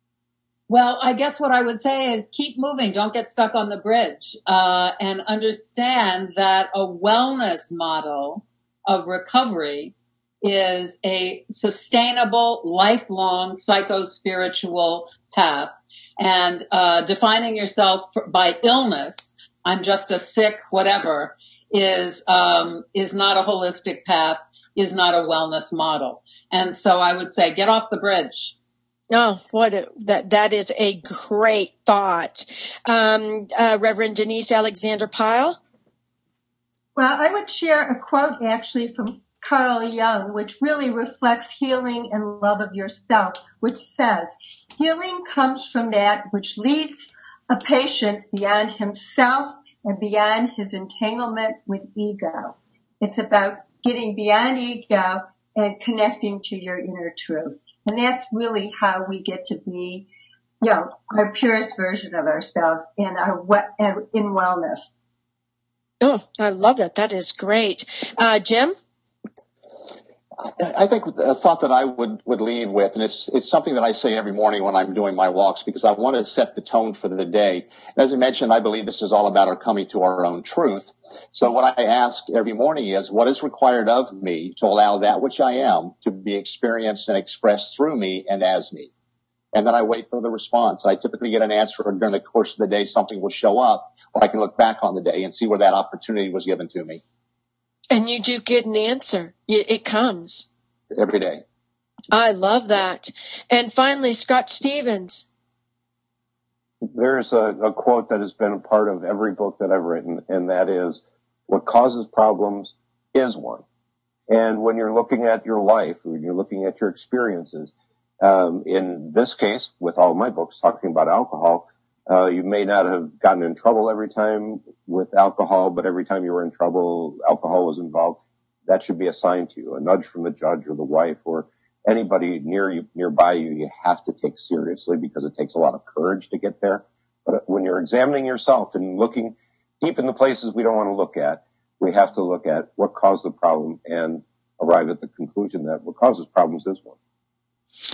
Well, I guess what I would say is keep moving. Don't get stuck on the bridge, uh, and understand that a wellness model of recovery is a sustainable, lifelong psycho-spiritual path. And uh, defining yourself by illness, I'm just a sick whatever, is um, is not a holistic path, is not a wellness model. And so I would say get off the bridge Oh, what a, that that is a great thought, um, uh, Reverend Denise Alexander Pyle. Well, I would share a quote actually from Carl Jung, which really reflects healing and love of yourself, which says, healing comes from that which leads a patient beyond himself and beyond his entanglement with ego. It's about getting beyond ego and connecting to your inner truth. And that's really how we get to be, you know, our purest version of ourselves in our in wellness. Oh, I love that. That is great. Uh, Jim? I think a thought that I would, would leave with, and it's, it's something that I say every morning when I'm doing my walks because I want to set the tone for the day. As I mentioned, I believe this is all about our coming to our own truth. So what I ask every morning is what is required of me to allow that which I am to be experienced and expressed through me and as me. And then I wait for the response. I typically get an answer during the course of the day. Something will show up or I can look back on the day and see where that opportunity was given to me. And you do get an answer. It comes. Every day. I love that. And finally, Scott Stevens. There's a, a, quote that has been a part of every book that I've written, and that is, what causes problems is one. And when you're looking at your life, when you're looking at your experiences, um, in this case, with all my books talking about alcohol, uh, you may not have gotten in trouble every time with alcohol, but every time you were in trouble, alcohol was involved. That should be assigned to you, a nudge from the judge or the wife or anybody near you, nearby you, you have to take seriously because it takes a lot of courage to get there. But when you're examining yourself and looking deep in the places we don't want to look at, we have to look at what caused the problem and arrive at the conclusion that what causes problems is one.